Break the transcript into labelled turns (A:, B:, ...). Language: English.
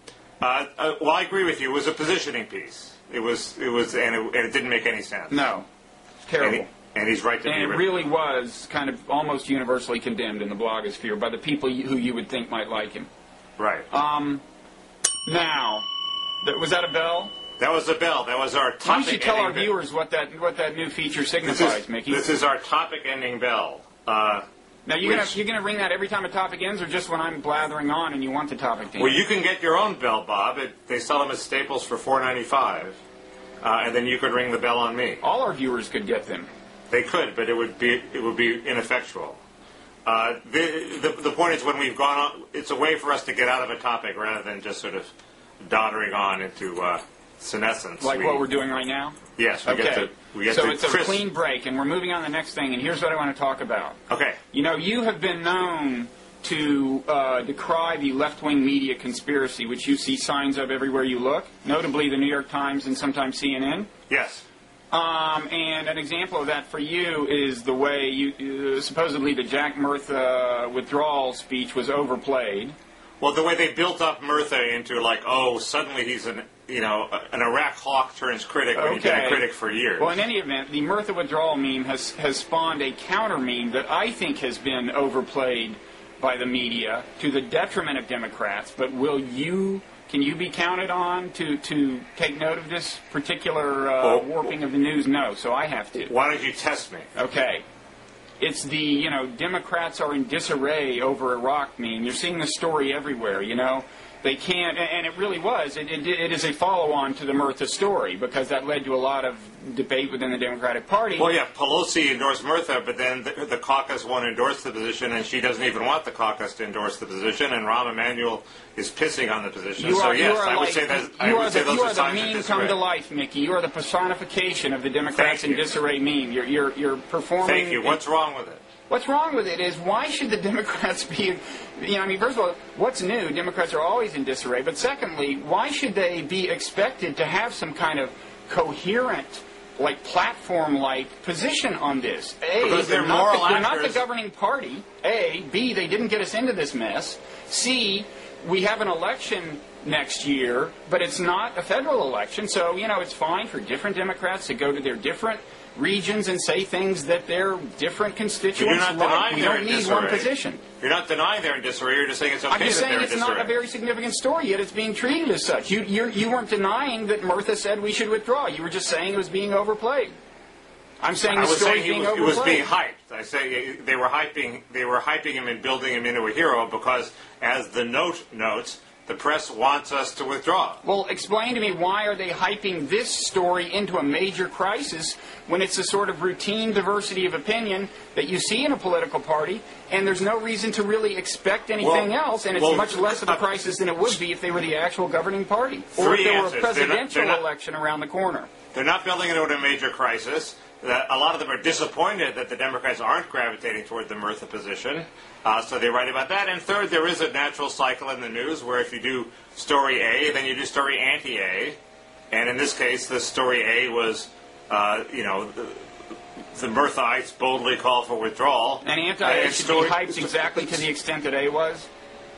A: uh, uh, well, I agree with you. It was a positioning piece. It was. It was, and it, and it didn't make any sense.
B: No,
A: And,
B: terrible.
A: he, and he's right to
B: And
A: be.
B: it really was kind of almost universally condemned in the blogosphere by the people who you would think might like him.
A: right.
B: Um, now, was that a bell?
A: that was the bell. That was our topic.
B: Why don't you tell our viewers what that what that new feature
A: This
B: signifies,
A: is,
B: Mickey?
A: this is our topic ending bell. Uh,
B: now you're gonna you're gonna ring that every time a topic ends, or just when I'm blathering on and you want the topic to end?
A: well, you can get your own bell, Bob. It, they sell them at Staples for four ninety five, uh, and then you could ring the bell on me.
B: All our viewers could get them.
A: They could, but it would be it would be ineffectual. Uh, the, the the point is when we've gone on, it's a way for us to get out of a topic rather than just sort of doddering on into uh, senescence.
B: Like
A: We-
B: what we're doing right now.
A: yes, we
B: Okay.
A: get to we get
B: so
A: to
B: it's a
A: crisp-
B: clean break, and we're moving on to the next thing. And here's what I want to talk about.
A: Okay,
B: You know, you have been known to uh, decry the left-wing media conspiracy, which you see signs of everywhere you look, notably the New York Times and sometimes CNN.
A: yes,
B: Um, and an example of that for you is the way you uh, supposedly the Jack Murtha withdrawal speech was overplayed.
A: Well, the way they built up Murtha into like, oh, suddenly he's an you know an Iraq hawk turns critic when he's been a critic for years.
B: Well, in any event, the Murtha withdrawal meme has has spawned a counter meme that I think has been overplayed by the media to the detriment of Democrats. But will you? Can you be counted on to, to take note of this particular uh,
A: Oh.
B: warping of the news? No, so I have to.
A: Why don't you test me?
B: Okay. It's the, you know, Democrats are in disarray over Iraq meme. You're seeing the story everywhere, you know. They can't, and it really was. It, it, it is a follow-on to the Murtha story because that led to a lot of debate within the Democratic Party.
A: Well, yeah, Pelosi endorsed Murtha, but then the, the caucus won't endorse the position, and she doesn't even want the caucus to endorse the position, and Rahm Emanuel is pissing on the position.
B: You
A: so
B: are,
A: yes,
B: are
A: I would
B: like,
A: say that I
B: are
A: would say
B: the,
A: those
B: you
A: are
B: are the meme come to life, Mickey. You are the personification of the Democrats in disarray meme. You're, you're, you're performing.
A: Thank you. What's wrong with it?
B: What's wrong with it is why should the Democrats be, you know, I mean, first of all, what's new? Democrats are always in disarray. But secondly, why should they be expected to have some kind of coherent, like platform-like position on this? A,
A: Because they're
B: not,
A: moral
B: the, they're not the governing party. A, B, they didn't get us into this mess. C, we have an election next year, but it's not a federal election, so you know it's fine for different Democrats to go to their different regions and say things that their different constituents
A: You're not
B: like.
A: denying
B: We
A: they're
B: don't
A: in
B: need
A: disarray.
B: one position.
A: You're not denying they're in disarray. You're just saying it's okay
B: I'm just
A: that
B: saying
A: they're
B: it's
A: in
B: not
A: disarray.
B: a very significant story yet. It's being treated as such. You, you're, you weren't denying that Murtha said we should withdraw. You were just saying it was being overplayed. I'm saying
A: I
B: the
A: was
B: story's
A: saying he
B: being
A: was, it
B: overplayed.
A: was being hyped. I say they were hyping. They were hyping him and building him into a hero because, as the note notes, the press wants us to withdraw.
B: Well, explain to me why are they hyping this story into a major crisis when it's a sort of routine diversity of opinion that you see in a political party, and there's no reason to really expect anything
A: Well-
B: else, and it's
A: well,
B: much less of a
A: uh,
B: crisis than it would be if they were the actual governing party or if there were a
A: answers. They're not-
B: presidential
A: they're not-
B: election around the corner.
A: They're not building it into a major crisis. A lot of them are disappointed that the Democrats aren't gravitating toward the Murtha position, uh, so they write about that. And third, there is a natural cycle in the news where if you do story A, then you do story anti-A, and in this case, the story A was, uh, you know, the, the boldly call for withdrawal.
B: And
A: Uh,
B: anti-A
A: and
B: should
A: story-
B: be hyped exactly to the extent that A was.